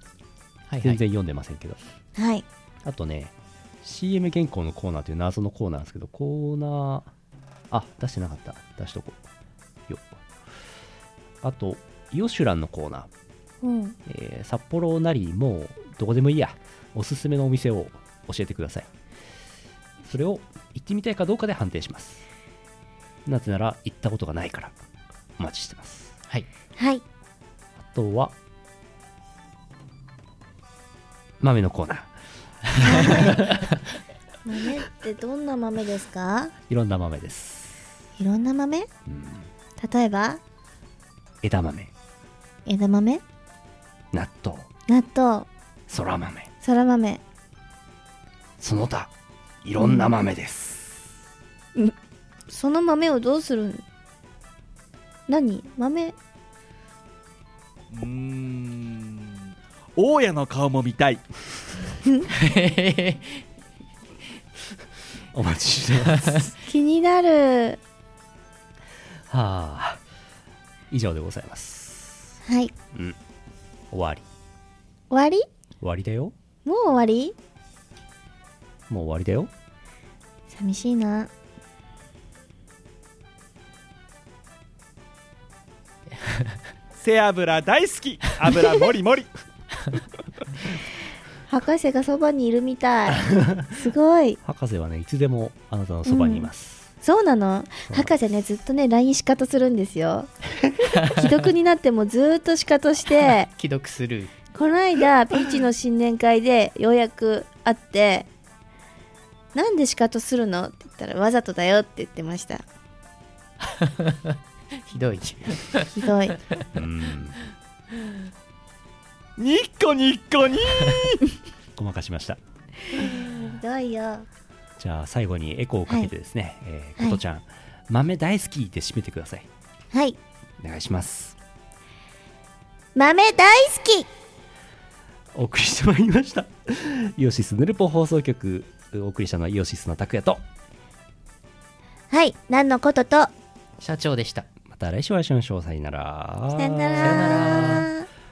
はいは全い然読んでませんけど、はいあとね CM 原稿のコーナーという謎のコーナーなんですけど、コーナー、あ、出してなかった。出しとこう。よあと、ヨシュランのコーナー。うんえー札幌なりもうどこでもいいやおすすめのお店を教えてくださいそれを行ってみたいかどうかで判定しますなぜなら行ったことがないからお待ちしてますはいはいあとは豆のコーナー豆ってどんな豆ですかいろんな豆ですいろんな豆例えば枝豆枝豆納豆納豆そら豆そら豆その他いろんな豆です、その豆をどうするん何豆うーん大家の顔も見たいお待ちしてます気になる はあ以上でございますはい終うん終わりわり終わりだよもう終わりもう終わりだよ寂しいな背脂大好き脂もりもり 博士がそばにいるみた いすごい博士はねいつでもあなたのそばにいます、そうなのそう博士ねずっとね LINE 仕方するんですよ 既読になってもずっと仕方 して 既読スルーこの間ピーチの新年会でようやく会って「なんで仕方するの?」って言ったら「わざとだよ」って言ってましたひどいひど い うんニッコニッコニごまかしましたひどいよじゃあ最後にエコーをかけてですね、えーはいことちゃん、豆大好きで締めてくださいはいお願いします豆大好きお送りしてまいりましたイオシスヌルポ放送局お送りしたのはイオシスの拓也とはい何のこととさ社長でしたまた来週お会いしましょうさよならよなら